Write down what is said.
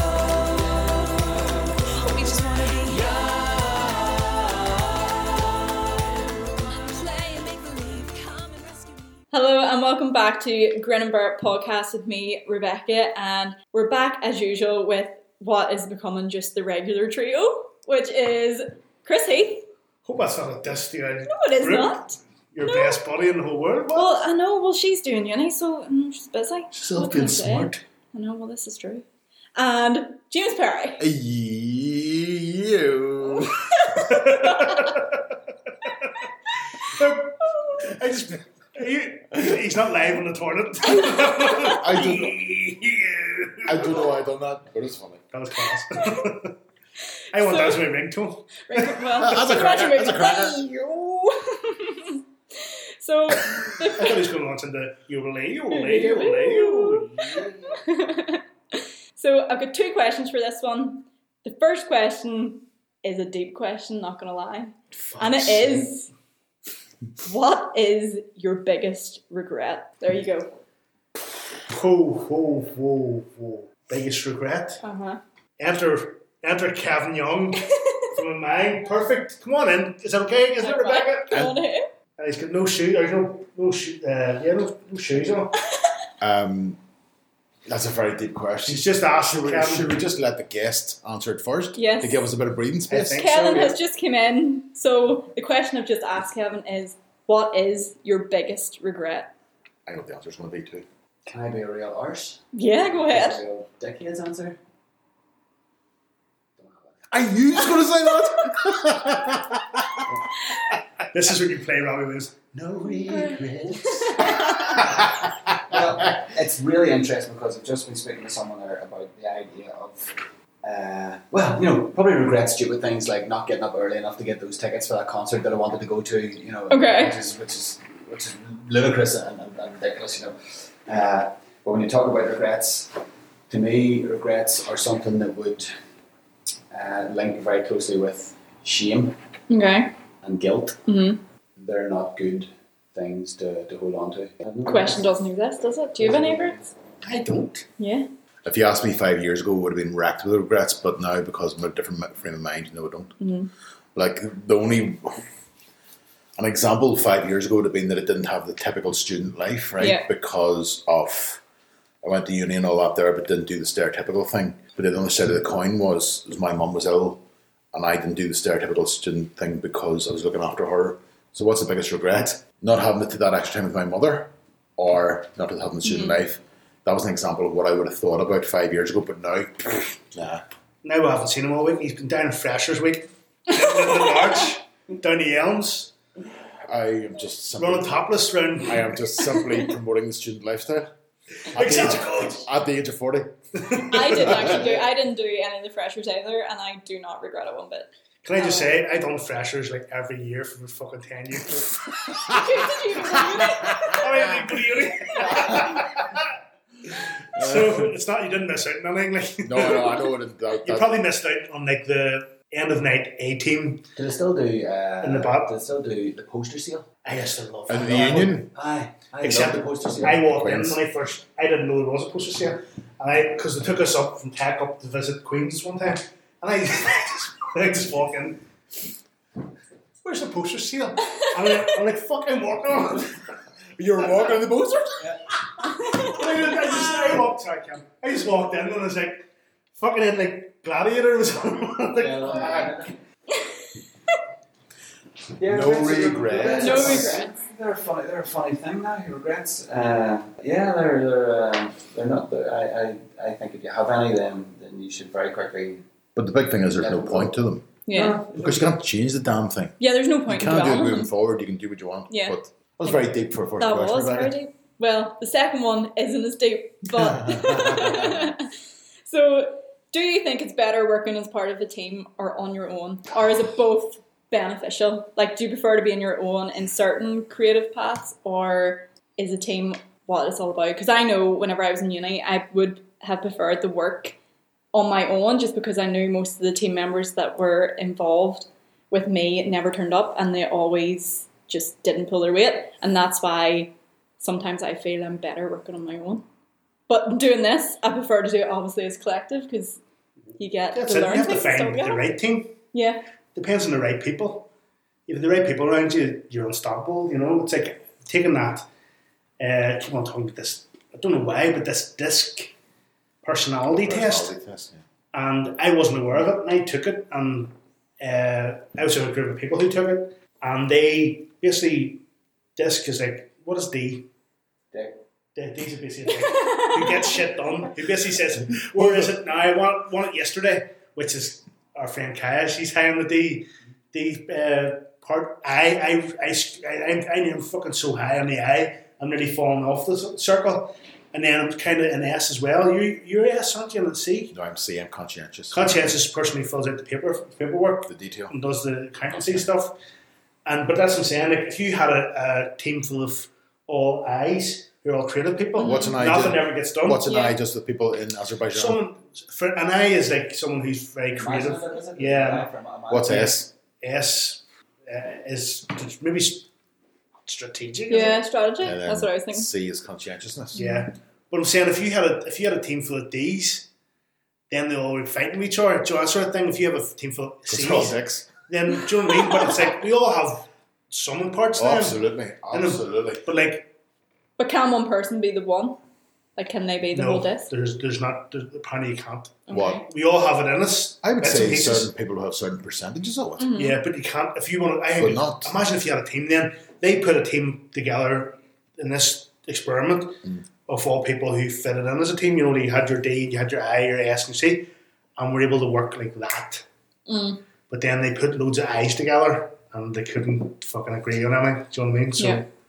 We just wanna be young. Play and make believe. Come and rescue me. Hello and welcome back to Grin and Bert podcast with me, Rebecca, and we're back as usual with what is becoming just the regular trio, which is Chris Heath. Hope that's not a diss to your, No, it is Really? not. your best buddy in the whole world. What? Well, I know. Well, she's doing uni, so mm, she's busy. She's still What can I being say? smart. I know. Well, this is true. And James Perry. You. I just, he, he's not live on the toilet. I don't know. I don't know why I done that, but it's funny. that was class. I want that as my ringtone. Right, well, That's a cracker, graduated. that's a cracker. Hey, yo. so, I thought he was going to launch into you relay, you relay, you relay, you so I've got two questions for this one. The first question is a deep question, not gonna lie, and Oh, it is. What is your biggest regret? There you go. Whoa, whoa, whoa, whoa. Biggest regret? Uh huh. Enter, enter Kevin Young from mine. Perfect. Come on in. Is it okay? Is it Rebecca? And he's got no shoes. There's no, no, shoe, uh, yeah, no, no shoes on. Um, that's a very deep question. She's just asked Should we, Kevin. should we just let the guest answer it first? Yes. To give us a bit of breathing I space. think Kevin so, has just come in, so the question I've just asked Kevin is, "What is your biggest regret?" I know what the answer's going to be too. Can I be a real arse? Yeah, go ahead. Is a real dickhead's answer? Don't have Are you just going to say that? yeah. This is when you play Robbie Williams. it. No regrets. well, it's really interesting because I've just been speaking to someone there about the idea of, uh, well, you know, probably regret stupid things like not getting up early enough to get those tickets for that concert that I wanted to go to, you know, Okay. which is which is which is ludicrous and, and, and ridiculous, you know. Uh, but when you talk about regrets, to me, regrets are something that would uh, link very closely with shame Okay. and guilt. Mhm. They're not good things to, to hold on to. Question doesn't exist, does it? Do you have any regrets? I don't. Yeah. If you asked me five years ago, I would have been racked with regrets, but now because I'm in a different mi- frame of mind, no, I don't. Like the only an example five years ago would have been that I didn't have the typical student life, right? Yeah. Because of I went to uni and all that there, but didn't do the stereotypical thing. But the other side of the coin was, was my mum was ill, and I didn't do the stereotypical student thing because I was looking after her. So what's the biggest regret? Not having to that extra time with my mother, or not having the student Mm. life. That was an example of what I would have thought about five years ago, but now, nah. Now we haven't seen him all week. He's been down in Freshers Week, down in the March, down the Elms, I am just running simply, topless round. I am just simply promoting the student lifestyle. At the, Exactly. age, at the age of forty, I didn't actually do. I didn't do any of the freshers either, and I do not regret it one bit. Can I just say, I done Freshers like every year for fucking 10 years. Did you really? I mean, like, really? so it's not, you didn't miss out on anything. Like, no, no, I know what it, that, You that, probably missed out on like the end of night A team. Do they still do uh, In the pub? Do they still do the poster sale? I used to love and that. the union. Aye, I Except love the poster sale. I walked Queens. in when I first. I didn't know there was a poster sale, and I because they took us up from Tech up to visit Queens one time, and I just, I just walk in. Where's the poster sale? And I'm like, I'm like fuck, I'm walking on. it." You're walking on the posters. And I, just- I just I walked. Sorry, Cam. I just walked in and I was like, fucking in like Gladiator or something. I'm like, "Ah, Yeah, no, "Fuck." I- Yeah, No regrets are- regrets. No regrets. They're a funny. They're a funny thing now. your Regrets. Uh, yeah, they're they're, uh, they're not. They're, I, I I think if you have any of them, then you should very quickly. But the big thing is there's no point to them Yeah. because you can't change the damn thing. Yeah. There's no You point in can't do it dwelling. on moving it. forward. You can do what you want. Yeah. But that was very deep for a first That question. was Rebecca. very deep. Well, the second one isn't as deep, but so do you think it's better working as part of a team or on your own, or is it both beneficial? Like, do you prefer to be on your own in certain creative paths, or is a team what it's all about? Because I know whenever I was in uni, I would have preferred the work on my own just because I knew most of the team members that were involved with me never turned up and they always just didn't pull their weight. And that's why sometimes I feel I'm better working on my own. But doing this, I prefer to do it obviously as collective because you get That's to it. You learn have to things. don't find you? the right team. Yeah, Depends on the right people. If the right people around you, you're unstoppable. You know, it's like taking that. Uh, I keep on talking about this. I don't know why, but this disc personality test. Personality test, yeah. and I wasn't aware of it, and I took it, and uh, I was with a group of people who took it, and they basically disc is like, what is D? Dick. D- D's are basically like, who gets shit done. Who basically says, where is it now? I want, want it yesterday, which is our friend Kaya. She's high on the D. D uh, part. I I I I I- I am fucking so high on the I. I'm nearly falling off the c- circle. And then I'm kind of an S as well. You, you're S, aren't you? And C. No, I'm C. I'm conscientious. Conscientious person who fills out the paper paperwork The detail. and does the accountancy stuff. And but that's what I'm saying. Like if you had a, a team full of all eyes, you're all creative people. What's an eye Nothing doing? ever gets done. What's an Yeah. eye just the people in Azerbaijan? someone for an eye is like someone who's very creative. Yeah. What's S? S uh, is maybe s- strategic. is it? yeah, strategy. And then That's what I was thinking. C is conscientiousness. Yeah. But I'm saying if you had a if you had a team full of D's, then they all would fight with each other. Do you know that sort of thing? If you have a team full of It's C's, all six. then do you know what I mean? But it's like we all have some parts Oh, now. absolutely. And- Absolutely. But like But can one person be the one? Like, can they be the no, whole disc? there's there's not there's, apparently you can't. What? We all have it in us. I would bits and say pieces. certain people have certain percentages of it. Hmm. Yeah, but you can't if you want to. I But think not. imagine if you had a team. Then they put a team together in this experiment Hmm. of all people who fitted in as a team. You know, you had your D, you had your I, your S, and C, and were able to work like that. Hmm. But then they put loads of I's together, and they couldn't fucking agree on anything. Do you know what I mean? So Yeah.